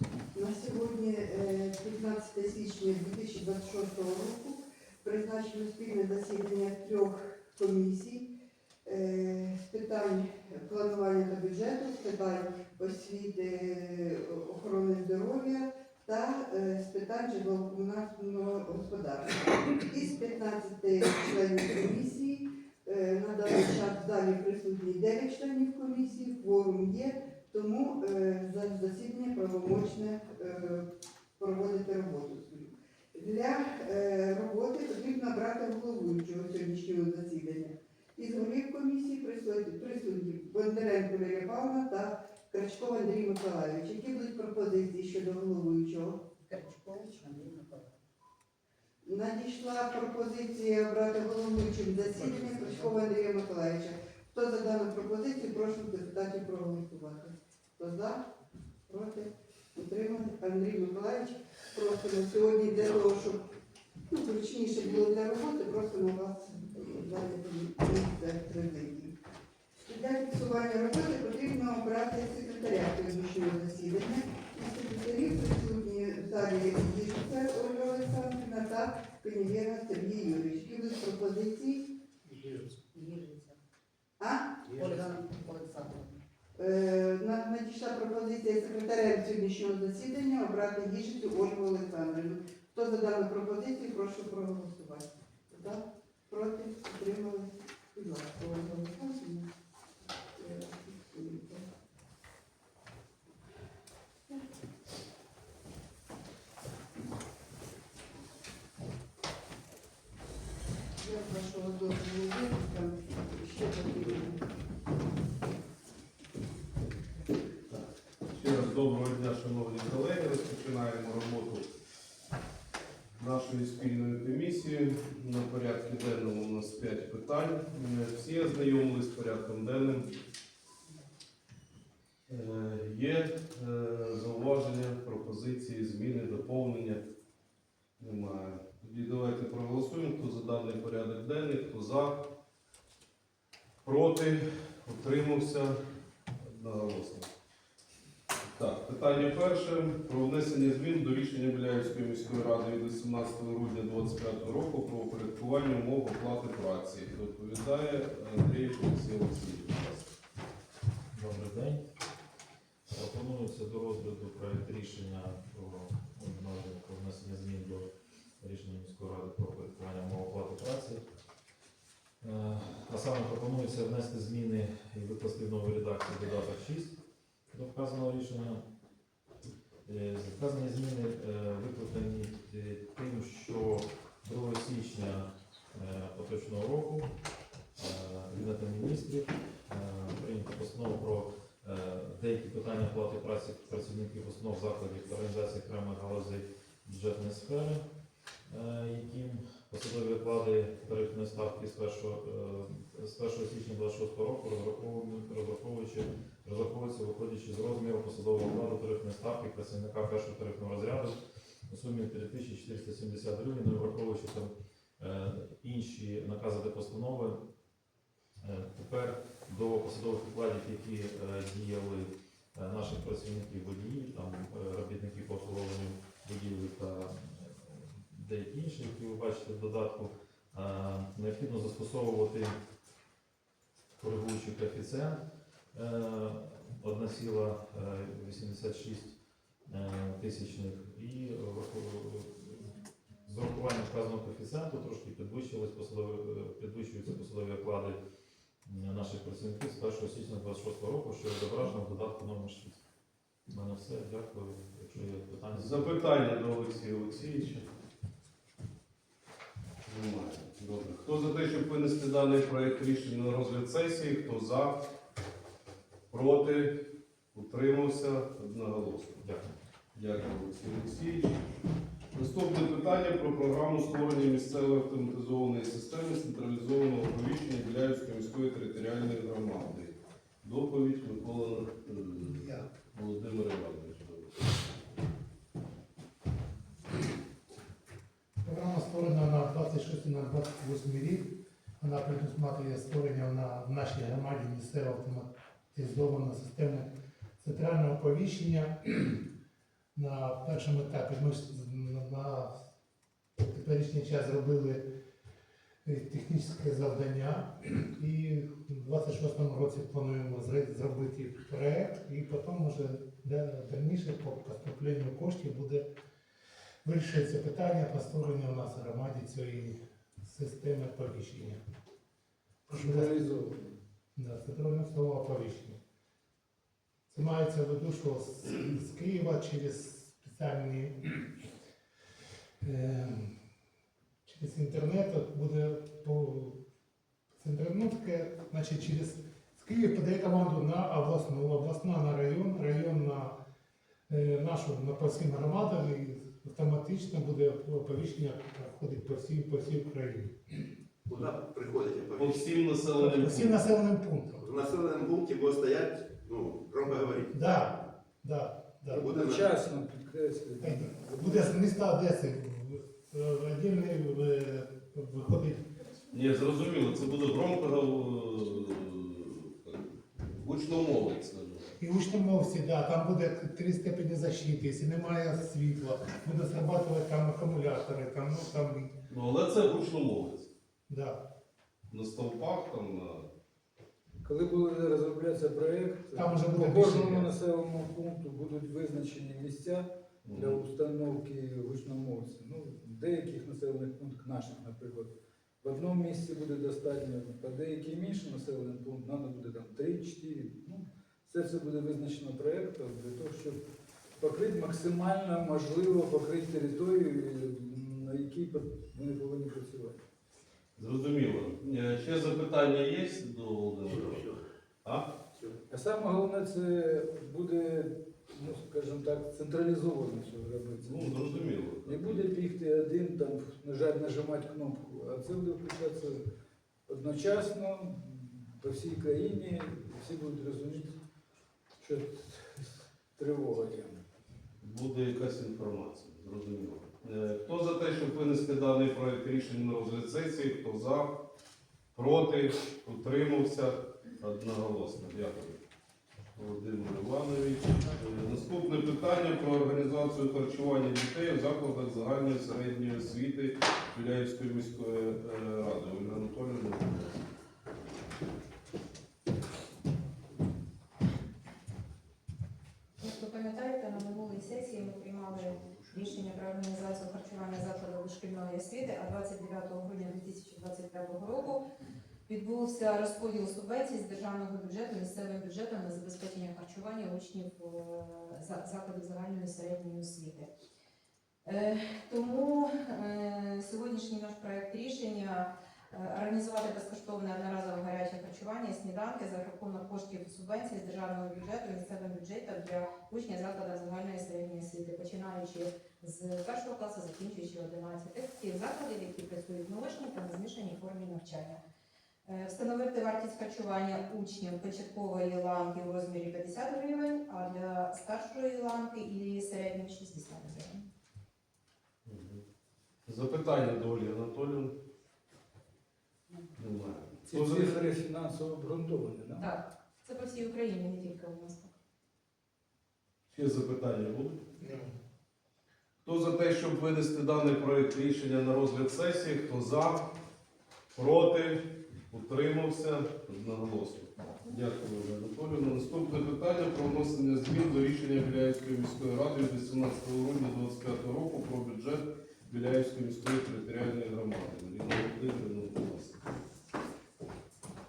На сьогодні, е, 15 січня 2026 року, призначено спільне засідання трьох комісій е, з питань планування та бюджету, з питань освіти, е, охорони здоров'я та е, з питань житлово-комунального господарства. Із 15 членів комісії Е, На даний час в залі присутні 9 членів комісії, кворум є, тому е, за засідання правомочне е, проводити роботу. Для е, роботи потрібно брати головуючого сьогоднішнього засідання. Із голів комісії присутні, Бондаренко Віря Павловна та Крачков Андрій Миколайович. Які будуть пропозиції щодо головуючого? Карчкович Андрій Миколаївич. Надійшла пропозиція обрати головуючим засідання Крачкова Андрія Миколаївича. Хто за дану пропозицію, прошу депутатів проголосувати. Хто за? Проти? Утриманий? Андрій Миколаївич, просимо сьогодні для того, щоб ну, зручніше було для роботи, просимо вас зайняти місце президії. Для фіксування роботи потрібно обрати секретаря сьогоднішнього засідання. І секретарів присутні в залі Діжиця Ольга Олександрівна та Пенівєра Сергій Юрійович. Які будуть пропозиції? Гірниця. А? Ольга Олександровна. Е, на- Надійшла пропозиція секретарем сьогоднішнього засідання обрати Гіжицю Ольгу Олександрівну. Хто за дану пропозицію, прошу проголосувати. За? Проти? Утримали? Будь ласка, Ольга Олександрівна. Е. Я вашого дозволу там ще потрібно. Ще раз доброго дня, шановні колеги. Розпочинаємо роботу нашої спільної комісії. На порядку денному у нас 5 питань. Е, Всі ознайомились з порядком денним. Е, Є е, зауваження, пропозиції, зміни, доповнення? Немає. Тоді давайте проголосуємо, хто за даний порядок денний, хто за, проти, утримався одноголосно. Так, питання перше про внесення змін до рішення Біляївської міської ради від 18 грудня 2025 року про упорядкування умов оплати праці. Доповідає Андрій Олексій Олексійович. Добрий день. Пропонується до розгляду проект рішення про, про внесення змін до рішення міської ради про порядкування умов оплати праці. Е, А саме пропонується внести зміни і викласти в новій редакції додаток 6 до вказаного рішення. Е, Вказані зміни е, викликані е, тим, що 2 січня поточного року Кабінетом міністрів прийнято постанову про деякі питання оплати праці працівників установ закладів та організацій окремих галузей бюджетної сфери, яким посадові оклади тарифної ставки з 1, е, з 1 січня 2026 року розраховуються виходячи з розміру посадового окладу тарифної ставки працівника першого тарифного розряду у сумі 3470 гривень, і враховуючи там е, інші накази та постанови. Е, Тепер до посадових окладів, які е, діяли е, наших працівників водіїв, там е, робітників по обслуговуванню будівлі та е, деякі інші, які ви бачите в додатку, е, необхідно застосовувати коригуючий коефіцієнт е, 1,86 е, тисячних і з урахуванням вказаного коефіцієнту трошки е, підвищуються посадові оклади наших працівників з 1 січня 2026 року, що відображено в додатку номер 6. У мене все. Дякую. Якщо є питання, Запитання до Олексія Олексійовича. Немає. Добре. Хто за те, щоб винести даний проект рішення на розгляд сесії? Хто за? Проти? Утримався? Одноголосно. Дякую. Дякую, Олексій Олексійович. Наступне питання про програму створення місцевої автоматизованої системи централізованого оповіщення Біляївської міської територіальної громади. Доповідь Микола Володимир Іванович. 26 на 28 рік. Вона предусматриває створення на, в нашій громаді місцевої автомат- Зроблена система центрального оповіщення на першому етапі. Ми на- теперішній час зробили е, технічне завдання і в 26-му році плануємо зробити проект і потім вже дальніше по поступленню коштів буде вирішується питання по створенню у нас в громаді цієї системи оповіщення. Реалізовано. Да, центральне слово оповіщення. Це мається в виду, що з, з Києва через спеціальні е, через інтернет буде по ну, таке, значить, через з Києва подає команду на обласну, обласна на район, район на е, нашу на по всім громадам і автоматично буде оповіщення проходить по всій, по всій Україні. Куди приходить По оповіщення? всім населеним По всім пунктам. населеним пунктам. В населеному пункті буде стоять, ну, громко говорити. Да, да, да. Буде на- Вчасно підкреслюю. Буде з міста Одеси віддільний е, виходить. Ні, зрозуміло, це буде громко е, гучно мовить, І учномовці, да, там буде три степені защити, якщо немає світла, буде зрабатувати там акумулятори, там, ну там, Ну, але це гучно да. На стовпах, там, на... Коли буде розроблятися проєкт, Там вже буде по кожному є. населеному пункту будуть визначені місця для установки гучномовців. Ну, в деяких населених пунктах наших, наприклад, в одному місці буде достатньо, по деяким іншим населеним пунктам треба буде там 3-4. Ну, це все буде визначено проєктом для того, щоб покрити максимально можливо покрити територію, на якій вони повинні працювати. Зрозуміло. Е, Ще запитання є до Володимира? А? А саме головне, це буде, ну скажімо так, централізовано все робиться. Ну, зрозуміло. Не буде бігти один там, нажати, нажимати кнопку, а це буде включатися одночасно по всій країні, і всі будуть розуміти, що тривога є. Буде якась інформація, зрозуміло. Е, Хто за те, щоб винести даний проект рішення на розгляд сесії, хто за, проти, утримався, одноголосно. Дякую. Володимир Іванович. Е, Наступне питання про організацію харчування дітей в закладах загальної середньої освіти Біляївської міської е, ради. Ольга Анатолійовна. будь ласка. Як ви пам'ятаєте, на минулій сесії ми приймали рішення про організацію харчування закладів дошкільної освіти, а 29 грудня 2025 року відбувся розподіл субвенцій з державного бюджету місцевим бюджетом на забезпечення харчування учнів е, закладів загальної середньої освіти. Е, Тому е, сьогоднішній наш проект рішення організувати безкоштовне одноразове гаряче харчування і сніданки за рахунок коштів субвенцій з державного бюджету місцевим бюджетом для учнів закладів загальної середньої освіти, починаючи з першого класу, закінчуючи 11 тих закладів, які працюють на очній та на змішаній формі навчання. Е, Встановити вартість харчування учнів початкової ланки у розмірі 50 гривень, а для старшої ланки і середньої 60 гривень. Запитання до Ольги Анатолійовни? Немає. Ці Хто за- цифри фінансово обґрунтовані, да? Так, це по всій Україні, не тільки у нас. Ще запитання будуть? Хто за те, щоб винести даний проект рішення на розгляд сесії? Хто за? Проти? Утримався? Одноголосно. Дякую, Анатолійовна. Наступне питання про внесення змін до рішення Біляївської міської ради від 18 грудня 2025 року про бюджет Біляївської міської територіальної громади.